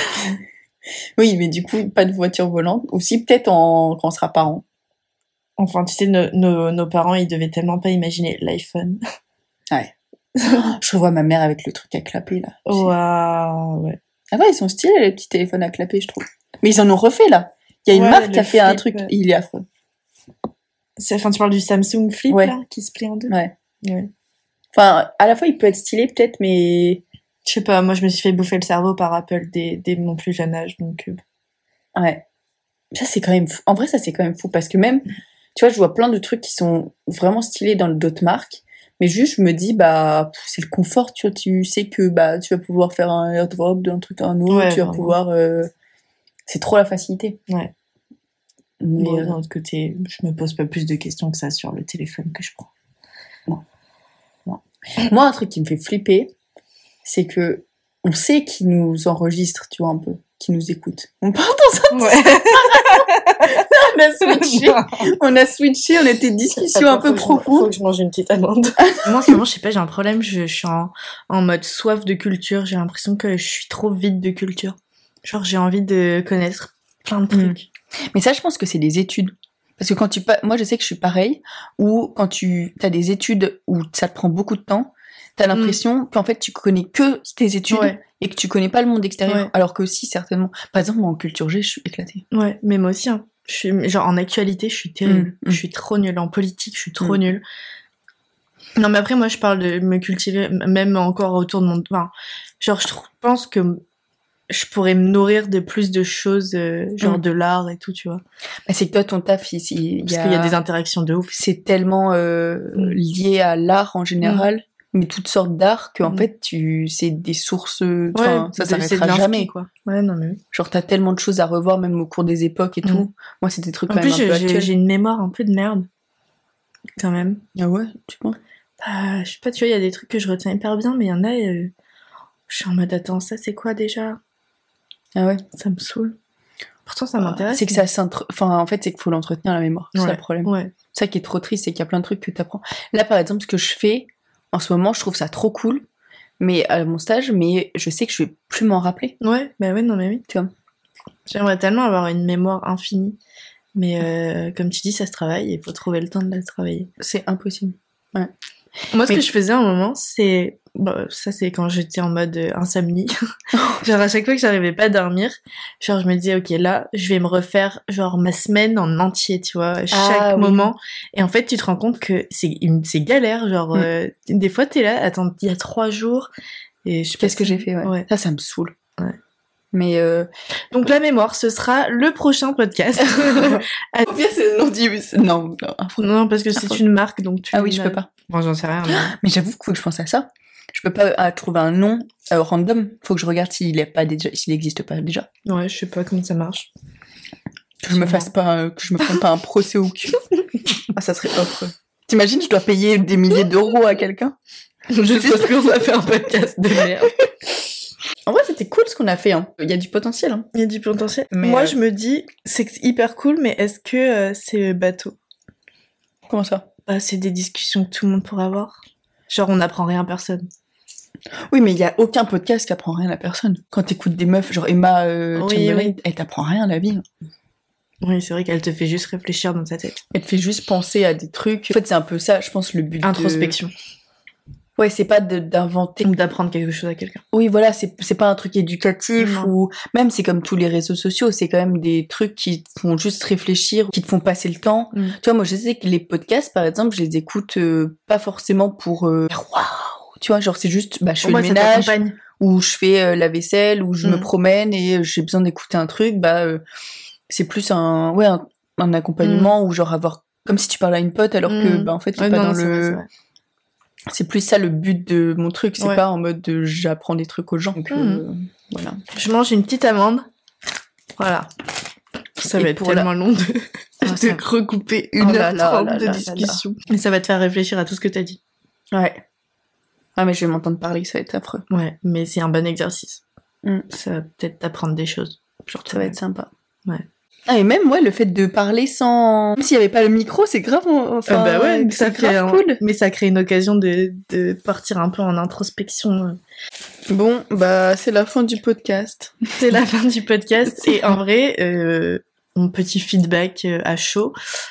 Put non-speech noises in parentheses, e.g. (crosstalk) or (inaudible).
Oui, mais du coup, pas de voiture volante. Ou si, peut-être en... quand on sera parents. Enfin, tu sais, nos, nos, nos parents, ils devaient tellement pas imaginer (laughs) l'iPhone. Je revois ma mère avec le truc à clapper, là. Waouh, ouais. Ah ouais, ils sont stylés, les petits téléphones à clapper, je trouve. Mais ils en ont refait, là. Il y a une Ouais, marque le qui a fait un flip, truc, ouais. il est affreux. C'est- Enfin, tu parles du Samsung Flip, Ouais. là, qui se plie en deux. Ouais. Ouais. Enfin, à la fois, il peut être stylé, peut-être, mais... Je sais pas, moi, je me suis fait bouffer le cerveau par Apple dès, dès mon plus jeune âge, donc... euh, Ouais. Ça, c'est quand même fou. En vrai, ça, c'est quand même fou. Parce que même, tu vois, je vois plein de trucs qui sont vraiment stylés dans d'autres marques. Mais juste, je me dis, bah, pff, c'est le confort, tu vois. Tu sais que, bah, tu vas pouvoir faire un airdrop d'un truc à un autre. Ouais, tu vas vraiment. pouvoir. euh, C'est trop la facilité. Ouais. Mais, Bon, euh, d'un autre côté, je me pose pas plus de questions que ça sur le téléphone que je (laughs) prends. Moi, un truc qui me fait flipper, c'est que on sait qu'ils nous enregistrent, tu vois, un peu, qu'ils nous écoutent. On part dans un on a switché, on a switché, on était discussion un peu profonde. que je mange une petite amande. (laughs) Moi, en ce moment, je sais pas, j'ai un problème. Je, je suis en, en mode soif de culture. J'ai l'impression que je suis trop vide de culture. Genre, j'ai envie de connaître plein de trucs. Mais ça, je pense que c'est des études. Parce que quand tu pa- moi, je sais que je suis pareil, où quand tu as des études où ça te prend beaucoup de temps, t'as l'impression qu'en fait, tu connais que tes études Mm. Ouais. et que tu connais pas le monde extérieur. Ouais. Alors que si, certainement. Par exemple, moi, en culture G, je suis éclatée. Ouais, mais moi aussi. hein. Je suis, genre, en actualité, je suis terrible. Mm, mm. Je suis trop nulle. En politique, je suis trop Mm. nulle. Non, mais après, moi, je parle de me cultiver, m- même encore autour de mon. Enfin, genre, je trou- pense que je pourrais me nourrir de plus de choses, euh, genre de l'art et tout, tu vois. Mais Bah, c'est que toi, ton taf, il, Mm. il y Parce a- qu'il y a des interactions de ouf. c'est tellement euh, Mm. lié à l'art en général, mais toutes sortes d'art, que en Mm. fait, tu, c'est des sources. enfin, ça de- c'est de s'arrêtera l'inspi, jamais. quoi. Ouais, non, mais oui. Genre, t'as tellement de choses à revoir, même au cours des époques et Mm. tout. Moi, c'est des trucs En quand plus, même un peu j'ai- j'ai actuels. j'ai une mémoire un peu de merde. Quand même. Ah ouais, tu penses Bah, je sais pas, tu vois, il y a des trucs que je retiens hyper bien, mais il y en a, euh, je suis en mode, attends, ça c'est quoi déjà Ah ouais. Ça me saoule. Pourtant, ça m'intéresse. Bah, C'est que ça s'intre... Enfin, en fait, c'est qu'il faut l'entretenir, la mémoire. C'est ça Ouais. le problème. Ouais. ça qui est trop triste, c'est qu'il y a plein de trucs que tu apprends. Là, par exemple, ce que je fais en ce moment, je trouve ça trop cool, mais à mon stage, mais je sais que je vais plus m'en rappeler. Ouais, bah ouais, non, mais oui. Tu vois. J'aimerais tellement avoir une mémoire infinie. Mais euh, comme tu dis, ça se travaille et il faut trouver le temps de la travailler. C'est impossible. Moi, ce Mais- que je faisais à un moment, c'est. bah, ça, c'est quand j'étais en mode euh, (laughs) insomnie. (laughs) genre, à chaque fois que j'arrivais pas à dormir, genre, je me disais, OK, là, je vais me refaire, genre, ma semaine en entier, tu vois, chaque Ah oui. moment. Et en fait, tu te rends compte que c'est une- c'est galère. Genre, Mm. euh, des fois, t'es là, attends, il y a trois jours. Et je sais pas Qu'est-ce que si- j'ai fait ouais. Ouais. Ça, ça me saoule. Ouais. Mais euh... Donc, la mémoire, ce sera le prochain (laughs) podcast. au pire, c'est le nom du non, non. non, parce que c'est Affreux. une marque, donc tu. Ah oui, je peux pas. Bon, j'en sais rien. (gasps) mais- Mais j'avoue que faut que je pense à ça. Je peux pas euh, à trouver un nom euh, random. Faut que je regarde s'il est pas déjà, s'il existe pas déjà. Ouais, je sais pas comment ça (laughs) marche. Que je me fasse pas, euh, que je me prenne pas un procès au cul. (laughs) ah, ça serait affreux. T'imagines, je dois payer des milliers d'euros à (laughs) quelqu'un Juste parce qu'on a fait un podcast de merde. En vrai, c'était cool ce qu'on a fait. hein. Il y a du potentiel. hein. Il y a du potentiel. Mais, Moi, euh, je me dis, c'est que c'est hyper cool, mais est-ce que euh, c'est bateau Comment ça bah, C'est des discussions que tout le monde pourra avoir. Genre, on n'apprend rien à personne. Oui, mais il y a aucun podcast qui apprend rien à personne. Quand t'écoutes des meufs, genre Emma euh, Oui, Chamberlain, oui. elle t'apprend rien à la vie. Oui, c'est vrai qu'elle te fait juste réfléchir dans ta tête. Elle te fait juste penser à des trucs. En fait, c'est un peu ça, je pense, le but. de- Introspection. Ouais, c'est pas de- d'inventer. Ou D'apprendre quelque chose à quelqu'un. Oui, voilà, c'est c'est pas un truc éducatif Non. ou même c'est comme tous les réseaux sociaux, c'est quand même des trucs qui te font juste réfléchir, qui te font passer le temps. Mm. Tu vois, moi je sais que les podcasts, par exemple, je les écoute euh, pas forcément pour euh, faire waouh. Tu vois, genre c'est juste, bah, je fais Au moins, le ça ménage, t'accompagne. où je fais euh, la vaisselle, où je me Mhm. promène et euh, j'ai besoin d'écouter un truc, bah euh, c'est plus un ouais un, un accompagnement ou genre avoir comme si tu parlais à une pote alors que Mhm. bah en fait t'es Mm. Ouais, pas non, dans c'est vrai, c'est le vrai. c'est plus ça le but de mon truc, c'est Ouais. pas en mode de j'apprends des trucs aux gens. Donc, euh, Mhm. voilà. Je mange une petite amande. (laughs) Voilà. Ça Et va être pour la- tellement long de, Ah, ça- de recouper une Oh là heure là, trente là de là là discussion. Mais ça va te faire réfléchir à tout ce que t'as dit. Ouais. Ah mais je vais m'entendre parler, ça va être affreux. Ouais, mais c'est un bon exercice. Mm. Ça va peut-être t'apprendre des choses. Genre, Ça va être sympa. Ouais. Ah et même ouais le fait de parler sans même s'il y avait pas le micro, c'est grave on- Euh, enfin bah ouais, Ah c'est ça crée grave un- cool. mais ça crée une occasion de, de partir un peu en introspection. Bon, bah c'est la fin du (laughs) podcast. C'est la fin du (laughs) podcast et en vrai, euh, mon petit feedback euh, à chaud,